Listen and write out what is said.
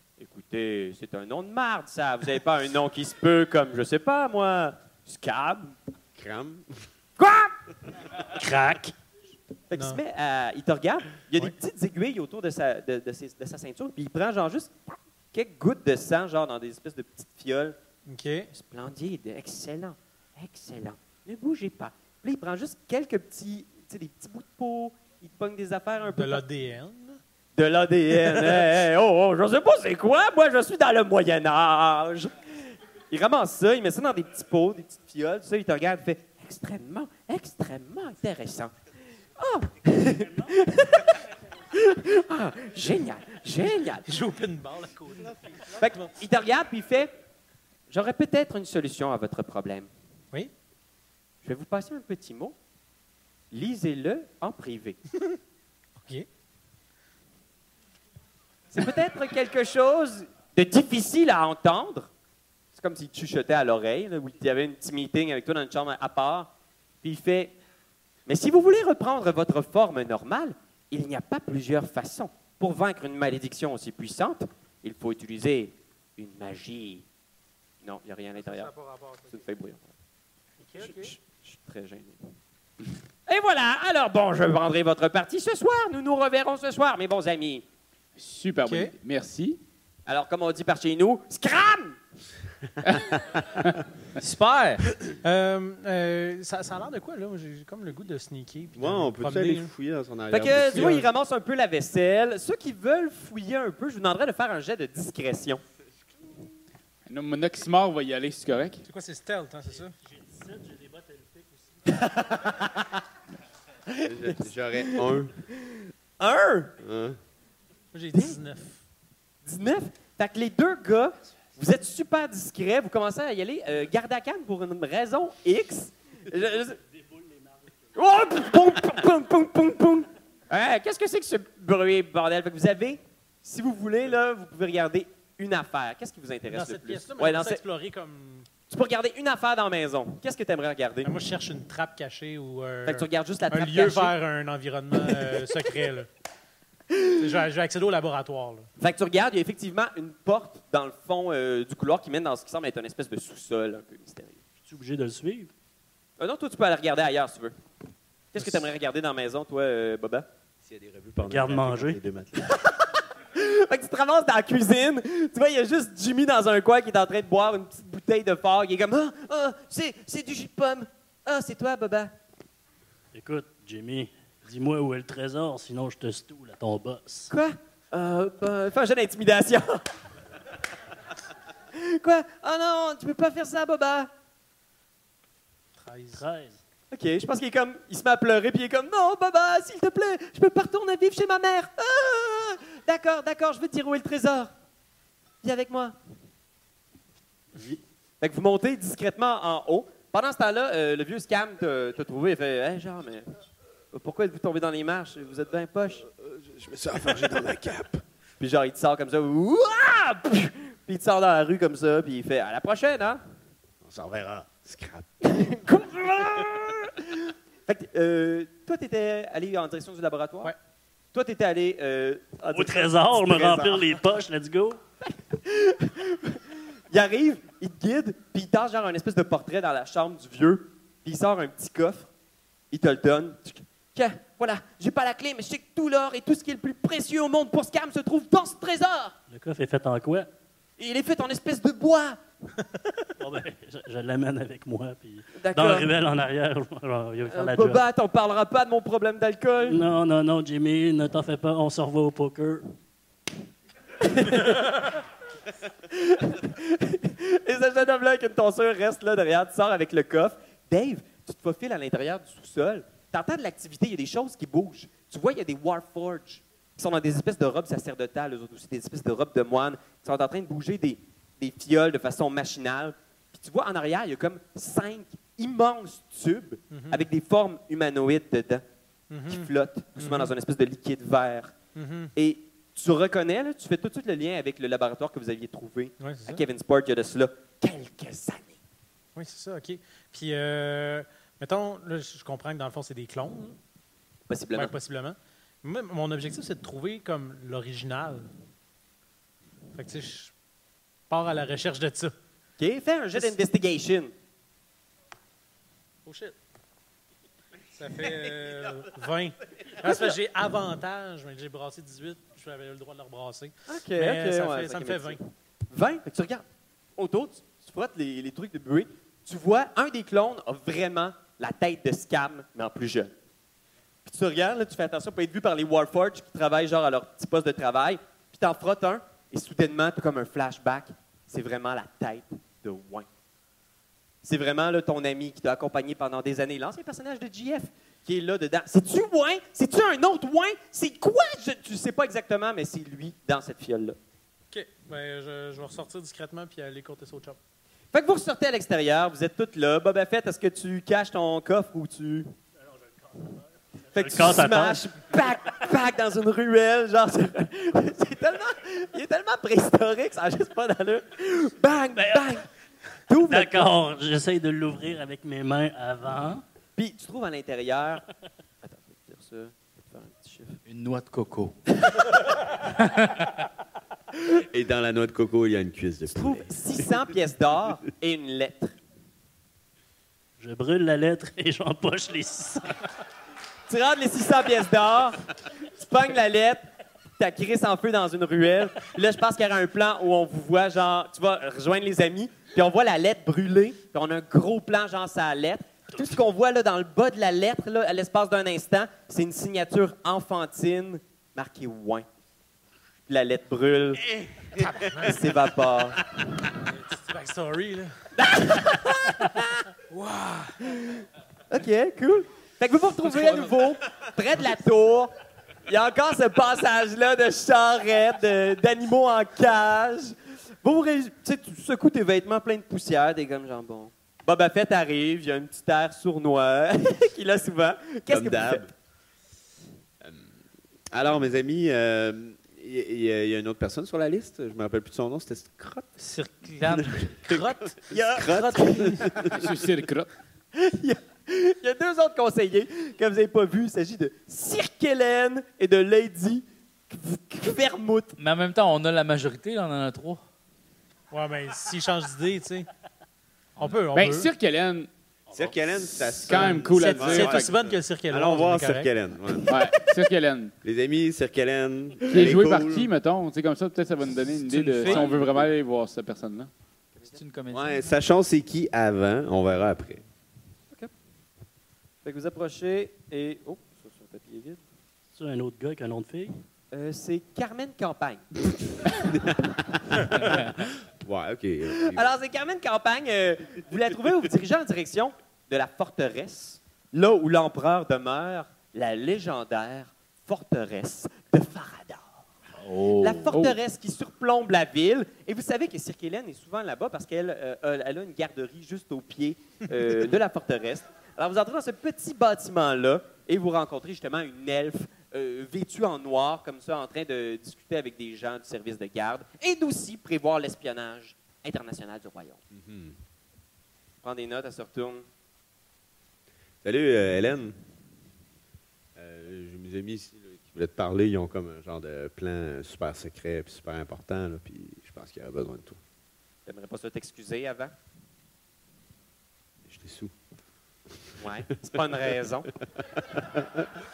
Écoutez, c'est un nom de marde, ça. Vous n'avez pas un nom qui se peut comme, je sais pas, moi, Scab. Cram. Quoi Crac. Fait qu'il Non. se met à- il te regarde, il y a Ouais. des petites aiguilles autour de sa, de, de ses- de sa ceinture, puis il prend genre juste quelques gouttes de sang, genre dans des espèces de petites fioles. OK. Splendide, excellent, excellent. Ne bougez pas. Puis là, il prend juste quelques petits, tu sais, des petits bouts de peau, il te pogne des affaires un De peu. l'ADN. De l'ADN. Hey, hey, oh, oh, je sais pas c'est quoi. Moi, je suis dans le Moyen Âge. Il ramasse ça, il met ça dans des petits pots, des petites fioles. tout Ça, il te regarde, il fait extrêmement, extrêmement intéressant. Oh! Ah, génial, génial. J'ouvre une barre à côté. Euh, Fait que, il te regarde puis il fait J'aurais peut-être une solution à votre problème. Oui. Je vais vous passer un petit mot. Lisez-le en privé. OK. C'est peut-être quelque chose de difficile à entendre. C'est comme s'il te chuchotait à l'oreille, là, où il y avait un petit meeting avec toi dans une chambre à part. Puis il fait Mais si vous voulez reprendre votre forme normale, il n'y a pas plusieurs façons. Pour vaincre une malédiction aussi puissante, il faut utiliser une magie. Non, il n'y a rien à l'intérieur. Ça te fait bruit. Je- je- je suis très gêné. Et voilà. Alors bon, je vendrai votre partie ce soir. Nous nous reverrons ce soir, mes bons amis. Super OK. bonne idée. Merci. Alors, comme on dit par chez nous, scram! Super! Euh, euh, ça, ça a l'air de quoi, là? Moi, J'ai j'ai comme le goût de sneaker. puis de Ouais, on me peut promener, aller hein. là. fouiller dans son Fait arrière. que, tu vois, ils ramassent un peu la vaisselle. Ceux qui veulent fouiller un peu, je vous demanderais de faire un jet de discrétion. Non, Mon oxymore va y aller, c'est correct? C'est quoi, c'est stealth, hein, c'est ça? J'aurais un. Un! hein. Moi, j'ai 19. 19. Fait que les deux gars, vous êtes super discrets. Vous commencez à y aller euh, garde à canne pour une raison X. Je- je- Oh! Poum, poum, poum, poum, poum. Hein, Qu'est-ce que c'est que ce bruit, bordel? Fait que vous avez, si vous voulez, là, vous pouvez regarder une affaire. Qu'est-ce qui vous intéresse Dans le cette plus? pièce-là, Ouais, mais dans on peut cette- explorer comme... Tu peux regarder une affaire dans la maison. Qu'est-ce que tu aimerais regarder? Ben, moi, je cherche une trappe cachée ou euh, Fait que tu regardes juste la un trappe lieu cachée. vers un environnement euh, secret, là. Je vais, je vais accéder au laboratoire, là. Fait que tu regardes, il y a effectivement une porte dans le fond euh, du couloir qui mène dans ce qui semble être une espèce de sous-sol un peu mystérieux. Je suis obligé de le suivre. Ah non, toi, tu peux aller regarder ailleurs si tu veux. Qu'est-ce que tu aimerais regarder dans la maison, toi, euh, Boba? Garde-manger. Fait que tu te ramasses dans la cuisine, tu vois, il y a juste Jimmy dans un coin qui est en train de boire une petite bouteille de phare. Il est comme Ah, ah, c'est, c'est du jus de pomme. Ah, c'est toi, Boba. Écoute, Jimmy, dis-moi où est le trésor, sinon je te stoule à ton boss. Quoi? Euh, ben, fais un jeu d'intimidation. Quoi? Ah non, tu peux pas faire ça, Boba. 13. 13. OK, je pense qu'il est comme. Il se met à pleurer, puis il est comme Non, Baba, s'il te plaît, je peux pas retourner vivre chez ma mère. Ah! D'accord, d'accord, je veux te dire où est le trésor. Viens avec moi. Fait que vous montez discrètement en haut. Pendant ce temps-là, euh, le vieux scam t'a t'a trouvé. Il fait Hey, genre, mais pourquoi êtes-vous tombé dans les marches Vous êtes bien poche. Je me suis enfargé dans ma cape. Puis genre, il te sort comme ça. Ouah! Puis il te sort dans la rue comme ça, puis il fait À la prochaine, hein On s'en verra. Scrap. Fait que, euh, toi, t'étais allé en direction du laboratoire Ouais. Toi, t'étais allé. euh, en Au direction- trésor, me Trésor. remplir les poches, let's go. Il arrive, il te guide, puis il tente genre un espèce de portrait dans la chambre du vieux, puis il sort un petit coffre, il te le donne. Tu- Tiens, voilà, j'ai pas la clé, mais je sais que tout l'or et tout ce qui est le plus précieux au monde pour Scam se trouve dans ce trésor. Le coffre est fait en quoi? Et il est fait en espèce de bois. Bon, ben, je, je l'amène avec moi, puis dans la D'accord. ruelle en arrière, genre, il va faire Euh, la job. Boba, t'en parleras pas de mon problème d'alcool. Non, non, non, Jimmy, ne t'en fais pas, on se revoit au poker. Et ce jeune homme-là avec une tonsure reste là derrière, tu sors avec le coffre. Dave, tu te faufiles à l'intérieur du sous-sol. T'entends de l'activité, il y a des choses qui bougent. Tu vois, il y a des Warforges qui sont dans des espèces de robes sacerdotales, eux autres aussi, des espèces de robes de moines, qui sont en train de bouger des, des fioles de façon machinale. Puis tu vois, en arrière, il y a comme cinq immense tube Mhm. avec des formes humanoïdes dedans qui Mhm. flottent doucement dans une espèce de liquide vert. Mhm. Et tu reconnais, là, tu fais tout de suite le lien avec le laboratoire que vous aviez trouvé Ouais, c'est à ça. Kevin Sport il y a de cela quelques années. Oui, c'est ça, OK. Puis, euh, mettons, là, je je comprends que dans le fond, c'est des clones. Possiblement. Ouais, possiblement. Moi, mon objectif, c'est de trouver comme l'original. Fait que, tu sais, je pars à la recherche de ça. OK, fais un jeu d'investigation. Oh shit. Ça fait euh, 20. Ah, c'est parce que j'ai avantage, mais j'ai brassé 18. Je avais le droit de le rebrasser. OK, Mais euh, ça, fait, ça me fait 20. 20? Fait que tu regardes autour, tu, tu frottes les, les trucs de buée, tu vois un des clones a vraiment la tête de Scam, mais en plus jeune. Puis tu regardes, là, tu fais attention pour être vu par les Warforges qui travaillent genre à leur petit poste de travail, puis t'en frottes un, et soudainement, t'as comme un flashback, c'est vraiment la tête de Wayne. C'est vraiment là, ton ami qui t'a accompagné pendant des années, l'ancien personnage de GF qui est là dedans. C'est-tu Wayne? C'est-tu un autre Wayne? C'est quoi? Je- tu sais pas exactement, mais c'est lui dans cette fiole-là. OK. Ben, je, je vais ressortir discrètement puis aller compter ça au chop. Fait que vous ressortez à l'extérieur, vous êtes toutes là. Boba Fett, est-ce que tu caches ton coffre ou tu. Fait que Je tu le casse à smashes, pack, pack dans une ruelle, genre. c'est- c'est tellement, il est tellement préhistorique, ça n'a juste pas d'allure. Bang, bang! T'ouvres le D'accord, j'essaie de l'ouvrir avec mes mains avant. Puis tu trouves à l'intérieur. Attends, je vais te dire ça. Je vais te faire un petit chiffre. Une noix de coco. Et dans la noix de coco, il y a une cuisse de Tu trouves poulet. 600 pièces d'or et une lettre. Je brûle la lettre et j'empoche les 600. Tu rentres les 600 pièces d'or, tu pognes la lettre, tu crisse en feu dans une ruelle. Puis Là, je pense qu'il y aura un plan où on vous voit, genre, tu vas rejoindre les amis, puis on voit la lettre brûler, puis on a un gros plan, genre, sa lettre. Puis Tout ce qu'on voit là, dans le bas de la lettre, là, à l'espace d'un instant, c'est une signature enfantine marquée Ouin. Puis la lettre brûle, elle s'évapore. C'est backstory, là. OK, cool. Fait que vous vous retrouvez à nouveau près de la tour. Il y a encore ce passage-là de charrettes, de- d'animaux en cage. Vous, vous ré- tu sais, tu secoues tes vêtements pleins de poussière, des gommes jambon. Boba Fett ben, arrive, il y a un petit air sournois qu'il a souvent. Qu'est-ce que Comme vous d'hab. faites? Euh, Alors, mes amis, euh, il y, il y a- il y a une autre personne sur la liste. Je ne me rappelle plus de son nom. C'était Scrot. Circlable. Crotte. Il y, a, Je suis le crotte. il y a deux autres conseillers que vous n'avez pas vus. Il s'agit de Cirque Hélène et de Lady Vermouth. Mais en même temps, on a la majorité, là, on en a trois. Ouais, ben, s'il change d'idée, tu sais. On peut, on Ben, peut. Cirque Hélène, Cirque Hélène, ça se c'est quand même cool à C'est dire. c'est Fait aussi bonne que le cirque Éloise, on Allons est voir correct. Cirque Hélène. ouais. que- Ouais, Cirque Hélène. Les amis, Cirque Hélène. Qui est joué par qui, mettons? Tu sais, comme ça, peut-être ça va nous donner une C'est idée une de si fille. on veut vraiment aller voir cette personne-là. C'est une comédie. Ouais, sachons c'est qui avant, on verra après. Fait que vous approchez et. Oh, ça, c'est un papier vide. C'est un autre gars qu'un nom de fille. Euh, c'est Carmen Campagne. Ouais, OK. Alors, c'est Carmen Campagne. euh, vous la trouvez ou vous dirigez en direction de la forteresse, là où l'empereur demeure, la légendaire forteresse de Faradar. La forteresse qui surplombe la ville. Et vous savez que Cirque Hélène est souvent là-bas parce qu'elle euh, elle- elle a une garderie juste au pied euh, de la forteresse. Alors, vous entrez dans ce petit bâtiment-là et vous rencontrez justement une elfe euh, vêtue en noir, comme ça, en train de discuter avec des gens du service de garde et d'aussi prévoir l'espionnage international du royaume. Prends des notes, elle se retourne. Salut, euh, Hélène. Euh, j'ai mes amis ici là, qui voulaient te parler. Ils ont comme un genre de plan euh, super secret puis super important. là, puis je pense qu'il y a besoin de toi. T'aimerais pas ça t'excuser avant? Je t'ai sous. Ouais, c'est pas une raison.